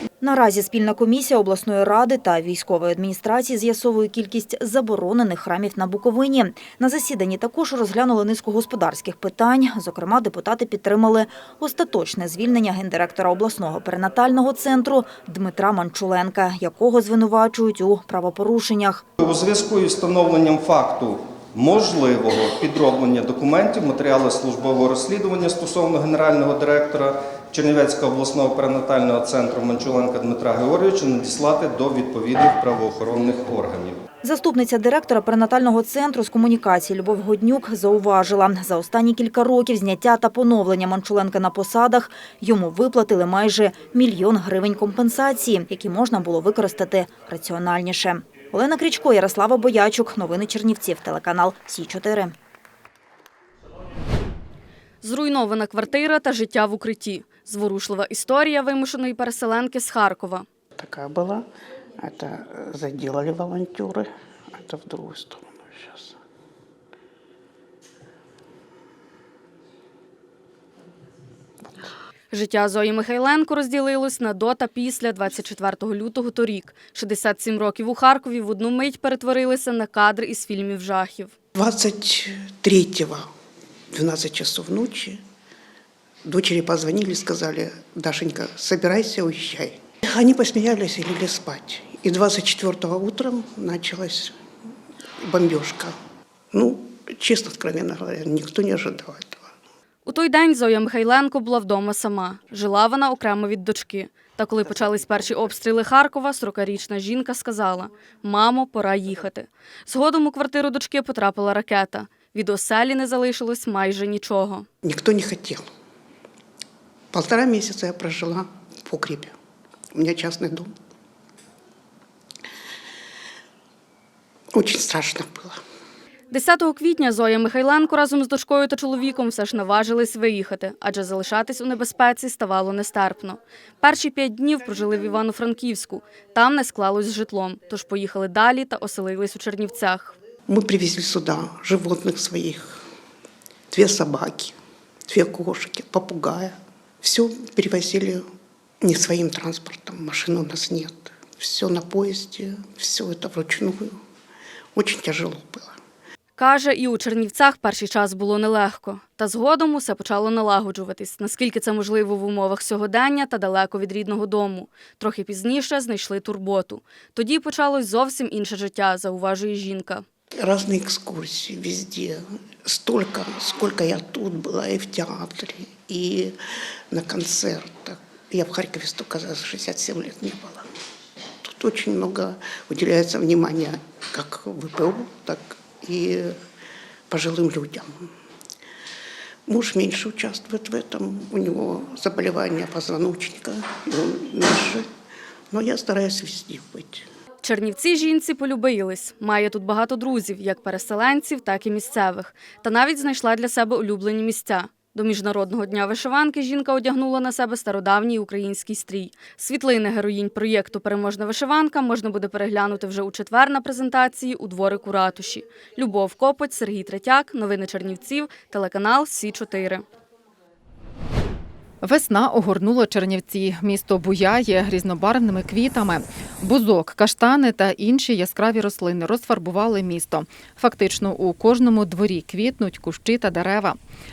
Наразі спільна комісія обласної ради та військової адміністрації з'ясовує кількість заборонених храмів на Буковині. На засіданні також розглянули низку господарських питань. Зокрема, депутати підтримали остаточне звільнення гендиректора обласного перинатального центру Дмитра Манчуленка, якого звинувачують у правопорушеннях. У зв'язку із встановленням факту можливого підроблення документів, матеріали службового розслідування стосовно генерального директора Чернівецького обласного перинатального центру Манчуленка Дмитра Георгійовича надіслати до відповідних правоохоронних органів. Заступниця директора перинатального центру з комунікації Любов Годнюк зауважила, за останні кілька років зняття та поновлення Манчуленка на посадах йому виплатили майже мільйон гривень компенсації, які можна було використати раціональніше. Олена Крічко, Ярослава Боячук. Новини Чернівців. Телеканал Сі 4 Зруйнована квартира та життя в укритті. Зворушлива історія вимушеної переселенки з Харкова. Така була, це заділили волонтери, а це в другу сторону зараз. Життя Зої Михайленко розділилось на до та після 24 лютого торік. 67 років у Харкові в одну мить перетворилися на кадри із фільмів жахів. 23-го, 12 часов ночи, дочери позвонили, сказали, Дашенька, собирайся, уезжай. Они посмеялись и легли спать. И 24-го утром началась бомбежка. Ну, честно, откровенно говоря, никто не этого. У той день Зоя Михайленко була вдома сама. Жила вона окремо від дочки. Та коли почались перші обстріли Харкова, 40-річна жінка сказала: Мамо, пора їхати. Згодом у квартиру дочки потрапила ракета. Від оселі не залишилось майже нічого. Никто не хотел. Полтора месяца я прожила в погребе. У меня частный дом. Очень страшно было. 10 квітня Зоя Михайленко разом з дочкою та чоловіком все ж наважились виїхати, адже залишатись у небезпеці ставало нестерпно. Перші п'ять днів прожили в Івано-Франківську. Там не склалось з житлом, тож поїхали далі та оселились у Чернівцях. Ми привезли сюди животних своїх, дві собаки, дві кошики, попугая. Все перевозили не своїм транспортом, машин у нас нет. Все на поїзді, все це вручную. Очень тяжело було. Каже, і у Чернівцях перший час було нелегко, та згодом усе почало налагоджуватись, наскільки це можливо в умовах сьогодення та далеко від рідного дому. Трохи пізніше знайшли турботу. Тоді почалось зовсім інше життя, зауважує жінка. Разні екскурсії везде. Столько, скільки я тут була, і в театрі, і на концертах. Я в Харкові столько за 67 років не була. Тут дуже багато уділяється внимання як ВПУ, так і и пожилым людям. Муж меньше участвует в этом, у него заболевание позвоночника, и он меньше. Но ну, я стараюсь везде быть. Чернівці жінці полюбились. Має тут багато друзів, як переселенців, так і місцевих. Та навіть знайшла для себе улюблені місця. До Міжнародного дня вишиванки жінка одягнула на себе стародавній український стрій. Світлини героїнь проєкту Переможна вишиванка можна буде переглянути вже у четвер на презентації у дворику ратуші. Любов Копоть, Сергій Третяк, новини Чернівців, телеканал Сі 4 Весна огорнула Чернівці. Місто буяє різнобарвними квітами. Бузок, каштани та інші яскраві рослини розфарбували місто. Фактично у кожному дворі квітнуть кущі та дерева.